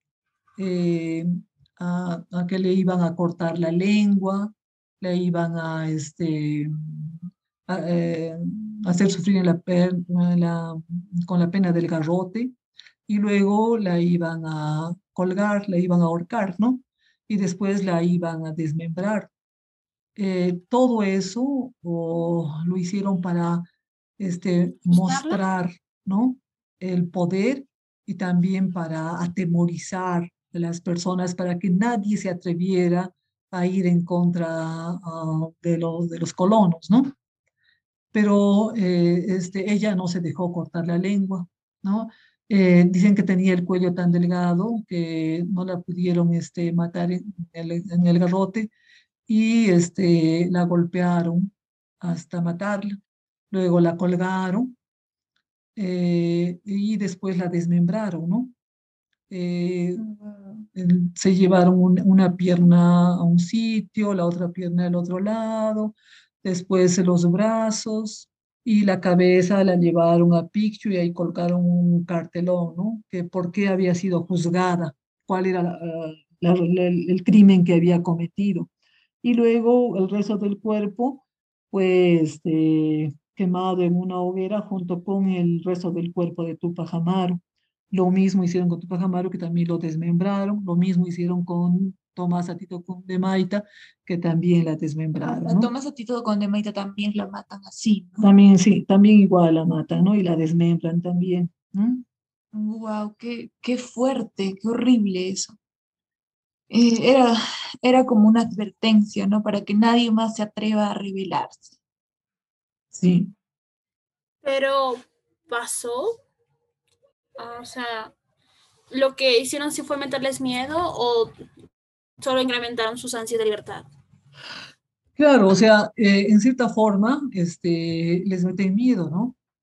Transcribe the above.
eh, a, que le iban a cortar la lengua, le iban a, este, eh, hacer sufrir la, con la pena del garrote y luego la iban a colgar, la iban a ahorcar, ¿no? Y después la iban a desmembrar. todo eso lo hicieron para este, mostrar ¿no? el poder y también para atemorizar a las personas, para que nadie se atreviera a ir en contra ah, de, los, de los colonos, ¿no? Pero eh, este, ella no se dejó cortar la lengua, ¿no? Eh, dicen que tenía el cuello tan delgado que no la pudieron este, matar en el, en el garrote y este, la golpearon hasta matarla. Luego la colgaron eh, y después la desmembraron, ¿no? Eh, se llevaron una pierna a un sitio, la otra pierna al otro lado, después los brazos y la cabeza la llevaron a Picchu y ahí colocaron un cartelón, ¿no? Que por qué había sido juzgada, cuál era el crimen que había cometido. Y luego el resto del cuerpo, pues este, quemado en una hoguera junto con el resto del cuerpo de Tupac Amaru. Lo mismo hicieron con Tupac Amaru, que también lo desmembraron. Lo mismo hicieron con Tomás Atito de Maita, que también la desmembraron. A Tomás Atito de Maita también la matan así. También, sí, también igual la matan, ¿no? Y la desmembran también. Wow, qué, qué fuerte, qué horrible eso. Eh, era, era como una advertencia, ¿no? Para que nadie más se atreva a rebelarse. Sí. Pero pasó. Ah, o sea, lo que hicieron sí fue meterles miedo o solo incrementaron sus ansias de libertad. Claro, o sea, eh, en cierta forma, este, les meten miedo, ¿no?